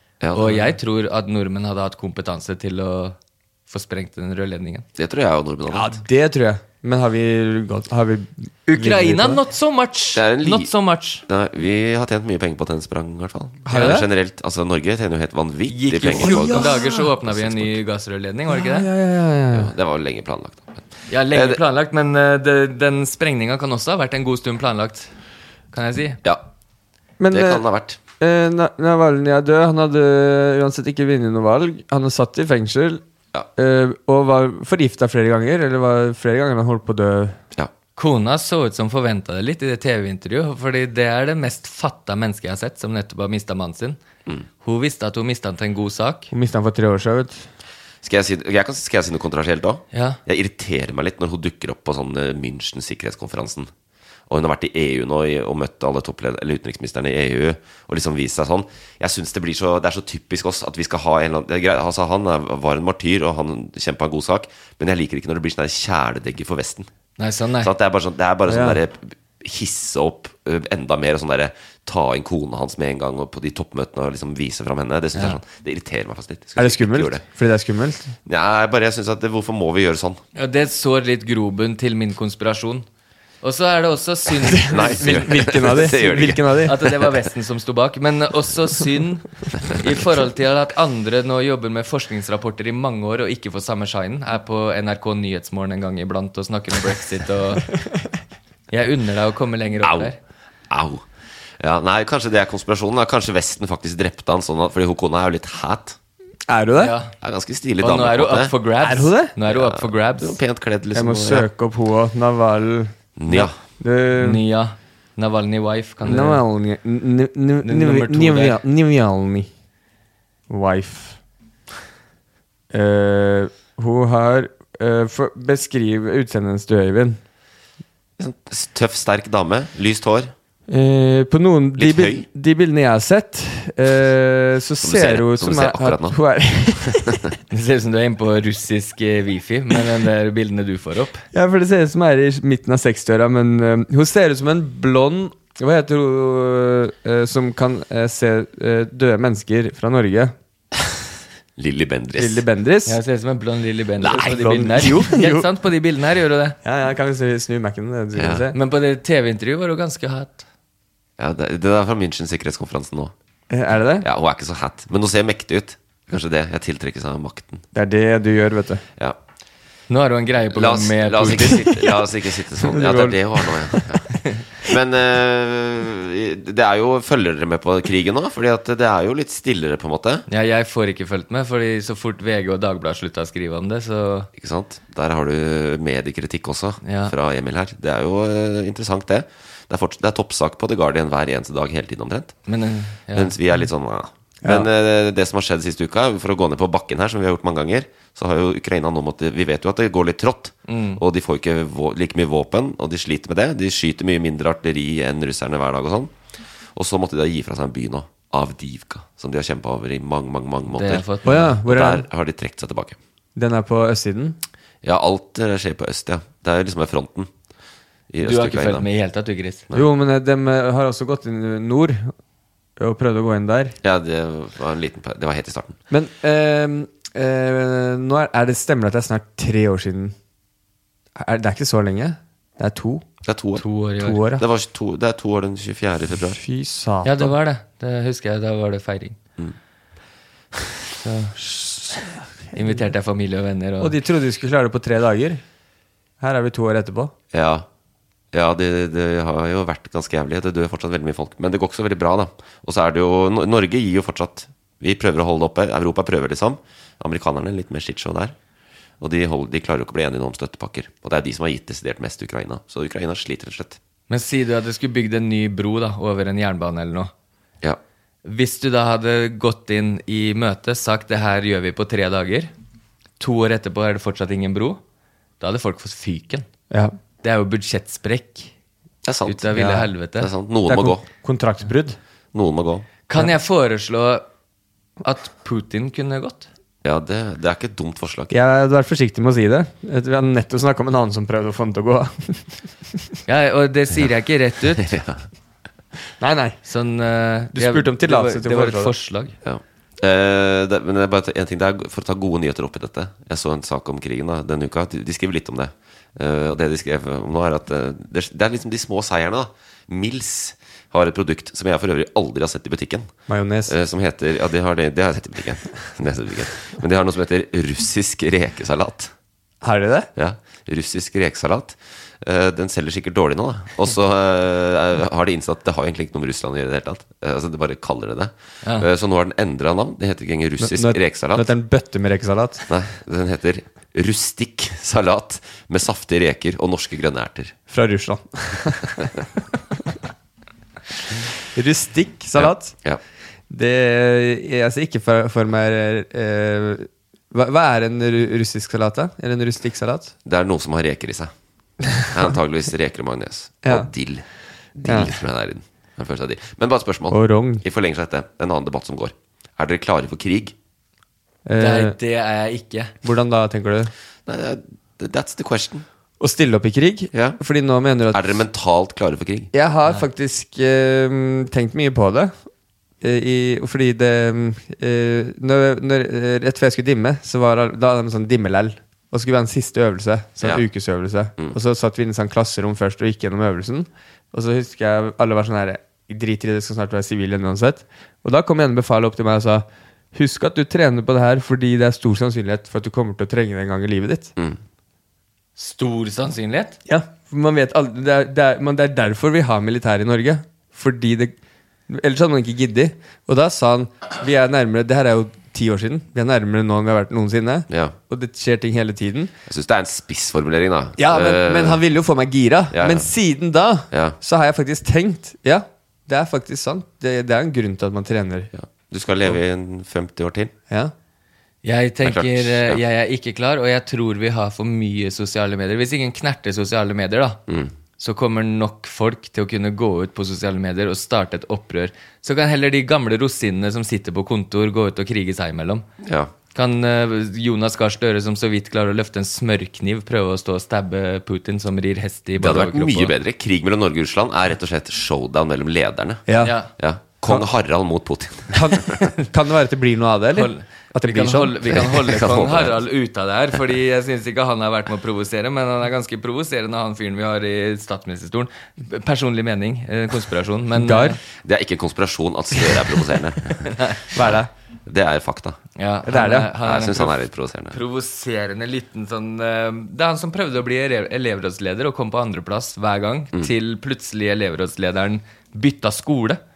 Ja, og det- jeg tror at nordmenn hadde hatt kompetanse til å få sprengt den rørledningen. Det tror jeg og nordmenn Ja, hadde. det tror jeg. Men har vi gått har vi vinner Ukraina, vi på det? not so much! Det er en li- Not so much. Nei, vi har tjent mye penger på tennsprang, i hvert fall. Har vi Ja, det? Generelt, altså Norge tjener jo helt vanvittig Gikk jo penger på fjorten gass. dager, så åpna vi en ny gassrørledning, var det ikke det? Ja, ja, ja, ja. Det var jo lenge planlagt. da. Men- Ja, Eh, lenge det- planlagt, men eh, det, den sprengninga kan også ha vært en god stund planlagt. Kan jeg si? Ja, Men det eh, kan det ha vært. eh, Na- Navalnyj er død. Han hadde uansett ikke vunnet noe valg. Han er satt i fengsel Ja. eh, og var forgifta flere ganger. Eller var flere ganger han holdt på å dø. Ja. Kona så ut som forventa det litt i det TV-intervjuet, fordi det er det mest fatta mennesket jeg har sett, som nettopp har mista mannen sin. Mm. Hun visste at hun mista han til en god sak. Hun mista han for tre år siden. Vet. du. Skal jeg si, jeg kan, skal jeg si noe kontrasielt òg? Ja. Jeg irriterer meg litt når hun dukker opp på sånn eh, München sikkerhetskonferansen. Og hun har vært i EU nå i- og møtt alle toppled- eller utenriksministrene i EU og liksom vist seg sånn. Jeg synes det, blir så, det er så typisk oss at vi skal ha en eller annen det er greit, altså Han er, var en martyr, og han kjempa en god sak, men jeg liker ikke når det blir sånn der kjæledegge for Vesten. Nei, sånn, nei. Så at det er bare sånn, det er bare sånn Ja. derre Hisse opp ø, enda mer og sånn derre Ta inn kona hans med en gang og på de toppmøtene og liksom vise fram henne. Det synes jeg er sånn, det irriterer meg faktisk litt. Jeg skulle Er det ikke gjøre skummelt? det. Fordi det er skummelt? Nei, bare jeg synes at det, Hvorfor må vi gjøre sånn? Ja, det sår litt grobunn til min konspirasjon. Og så er det også synd Nei, det gjør- Hvilken av de? det gjør det ikke. Hvilken av de? At det var Vesten som sto bak. Men også synd i forhold til at andre nå jobber med forskningsrapporter i mange år og ikke får samme shinen. Er på NRK Nyhetsmorgen en gang iblant og snakker om brexit og Jeg unner deg å komme lenger opp Au. der. Au. Ja, nei, Kanskje det er konspirasjonen? Da. Kanskje Vesten faktisk drepte han sånn at, fordi hun kona er jo litt hat. Er du det? Ja. Er en ganske stilig Og dame. nå er på hun en måte. up for grabs. Er hun det? Nå er hun up for grabs. Hun er Pent kledd, Jeg liksom. må og- søke opp henne. Naval Ja. Du- Nya Navalny wife, kan du Navalny n- n- n- N- nummer to Niv- der. Nivalny Wife Eh, Hun har eh, for, Beskriv utseendet hennes du Øyvind Sånn Tøff, sterk dame. Lyst hår. Eh, På noen de, Litt bil- høy. de bildene jeg har sett eh, Så Som du ser ser- hun som du som ser er, akkurat at nå. hun er Det ser ut som du er inne på russisk eh, wifi med den der bildene du får opp. Ja, for det ser ut som hun er i midten av 60-åra Men eh, hun ser ut som en blond Hva heter hun eh, Som kan eh, se eh, døde mennesker Fra Norge Lilly Bendriss. Lilly Bendriss Jeg ser ut som en blond Lilly Bendriss Nei, på de blond- bildene her. Jo, jo. Helt sant, på de bildene her gjør du det. Ja, ja, kan vi se- snu Mac-en? det du Ja. vil si? Men på det TV-intervjuet var hun ganske hot. Ja, det, det er fra München sikkerhetskonferansen nå. Eh, Er det det? Ja, Hun er ikke så hat, men hun ser mektig ut. Kanskje det. Jeg tiltrekkes av makten. Det er det du gjør, vet du. Ja. Nå har hun en greie på La, gang oss, med la, oss ikke Putin. sitte, la oss ikke sitte sånn. Ja, det er det hun har nå, ja. ja. Men eh, det er jo Følger dere med på krigen nå? Fordi at det er jo litt stillere, på en måte. Ja, jeg får ikke fulgt med, fordi så fort VG og Dagbladet slutta å skrive om det, så Ikke sant? Der har du mediekritikk også, Ja. fra Emil her. Det er jo eh, interessant, det. Det er, forts- det er toppsak på The Guardian hver eneste dag hele tiden omtrent. Men eh, ja. Mens vi er litt sånn ja. Men eh, det som har skjedd siste uka, for å gå ned på bakken her, som vi har gjort mange ganger, så har jo Ukraina nå måttet Vi vet jo at det går litt trått, Mm. og de får ikke vå- like mye våpen, og de sliter med det. De skyter mye mindre artilleri enn russerne hver dag og sånn. Og så måtte de da gi fra seg en by nå, Avdivka, som de har kjempa over i mange, mange mange det har måneder. jeg fått. Å ja, hvor Og er der den? har de trukket seg tilbake. Den er på østsiden? Ja, alt eh, skjer på øst, ja. Det er jo liksom ved fronten. I Du har ikke Øst-Ukraina. fulgt med i hele tatt, du, Chris. Jo, men eh, dem eh, har også gått inn i nord og prøvd å gå inn der. Ja, det var en liten per- Det var helt i starten. Men eh, eh, nå er, er det stemmer det at det er snart tre år siden? Er, det er ikke så lenge? Det er to? Det er to år. To år i To år. år, Det, ja. var to, det er to år den 24. februar. Fy satan. Ja, det var det. Det husker jeg. Da var det feiring. Så inviterte jeg familie og venner, Og og de trodde de skulle klare det på tre dager. Her er vi to år etterpå. Ja, ja det, det har jo vært ganske jævlig. Det dør fortsatt veldig mye folk. Men det går ikke så veldig bra, da. Og så er det jo Nor- Norge gir jo fortsatt Vi prøver å holde det oppe. Europa prøver, liksom. Amerikanerne litt mer shitshow der. Og de, hold- de klarer jo ikke å bli enige nå om støttepakker. Og det er de som har gitt desidert mest til Ukraina. Så Ukraina sliter rett og slett. Men si du at du skulle bygd en ny bro da, over en jernbane eller noe. Ja. Hvis du da hadde gått inn i møtet, sagt det her gjør vi på tre dager, to år etterpå er det fortsatt ingen bro, da hadde folk fått fyken. Ja. Det er jo budsjettsprekk Det er sant. ut av ville Ja, helvete. Det er sant. Noen Det er må gå. kon kontraktbrudd. Noen må gå. Kan jeg foreslå at Putin kunne gått? Ja, det, det er ikke et dumt forslag. Jeg hadde vært forsiktig med å si det. Vi har nettopp snakka om en annen som prøvde å få den til å gå av. Ja, og det sier jeg ikke rett ut. Nei, nei. Sånn, eh, Du jeg- spurte om det var- tillatelse til å Det var et forslag. Ja. Eh, det, men det er bare en ting det er for å ta gode nyheter opp i dette. Jeg så en sak om krigen da, denne uka. De, de skriver litt om det. Eh, og det de skrev om nå, er at eh, det, det er liksom de små seierne. da Mills har et produkt som jeg for øvrig aldri har sett i butikken. Majones. Eh, som heter Ja, det har, det, det har jeg sett i butikken. Det har jeg sett i butikken. Men de har noe som heter russisk rekesalat. Har de det? Ja, russisk rekesalat. Eh, den selger sikkert dårlig nå, da. Og så eh, har de innsatt Det har jo egentlig ikke noe med Russland å gjøre i det hele tatt. Eh, altså, de bare kaller det det. Eh, så nå har den endra navn. Det heter ikke engang russisk Nå rekesalat. heter den bøtte med rekesalat. Nei, den heter rustikk salat med saftige reker og norske grønne erter. Fra Russland. Rustikk salat. Ja. Det Jeg ser ikke for, for meg eh, hva, hva er en ru- russisk salat, da? Eller en rustikk salat? Det er noe som har reker i seg. Antageligvis reker og majones. Ja. Og dill. Ja. Dill tror jeg det er i den. Den første av de. Men bare et spørsmål. Og rogn. I forlengelse av dette, en annen debatt som går. Er dere klare for krig? Eh, Nei, det er jeg ikke. hvordan da, tenker du? Nei, det er- that's the question. Å stille opp i krig? Ja. Fordi nå mener du at Er dere mentalt klare for krig? Jeg har faktisk eh, tenkt mye på det. Eh, I, fordi det eh, når, når, eh, Rett før jeg skulle dimme, så var det, da hadde de sånn dimmelell. Og så skulle vi ha en siste øvelse. Sånn Ja. ukesøvelse. Og så satt vi i en sånn klasserom først og gikk gjennom øvelsen. Og så husker jeg alle var sånn her Jeg driter i det, skal snart være sivil igjen uansett. Og da kom en befalet opp til meg og sa Husk at du trener på det her fordi det er stor sannsynlighet for at du kommer til å trenge det en gang i livet ditt. Stor sannsynlighet. Ja, for man vet aldri, det, er, det, er, men det er derfor vi har militær i Norge. Fordi det Ellers hadde man ikke giddet. Og da sa han Vi er nærmere Det her er jo ti år siden. Vi er nærmere nå enn vi har vært noensinne. Ja. Og det skjer ting hele tiden. Jeg syns det er en spissformulering, da. Ja, men, Eh, men han ville jo få meg gira. Ja, ja. Men siden da Ja. så har jeg faktisk tenkt Ja, det er faktisk sant. Det, det er en grunn til at man trener. ja. Du skal leve i en 50 år til? Ja. Jeg er tenker klart, eh, ja. jeg er ikke klar, og jeg tror vi har for mye sosiale medier. Hvis ingen knerter sosiale medier, da, Mm. så kommer nok folk til å kunne gå ut på sosiale medier og starte et opprør. Så kan heller de gamle rosinene som sitter på kontor, gå ut og krige seg imellom. Ja. Kan eh, Jonas Gahr Støre, som så vidt klarer å løfte en smørkniv, prøve å stå og stabbe Putin, som rir hest i Det hadde vært overkropp mye og- bedre. Krig mellom Norge og Russland er rett og slett showdown mellom lederne. Ja. Ja. Ja. Kong Harald mot Putin. Kan, kan det være at det blir noe av det, eller? Hold- At det vi, kan blir sånn? holde, vi kan holde Vi kan kong holde det. Harald ute av det her, Fordi jeg syns ikke han har vært med å provosere, men han er ganske provoserende, han fyren vi har i statsministerstolen. P- Personlig mening, eh, konspirasjon, men eh, Gahr? Det er ikke en konspirasjon at Støre er provoserende. Hva er det? Det er fakta. Ja, Det er det. er Jeg en syns han prov- er litt provoserende. provoserende liten sånn eh, Det er han som prøvde å bli elev- elevrådsleder og kom på andreplass hver gang, Mm. til plutselig elevrådslederen bytta skole.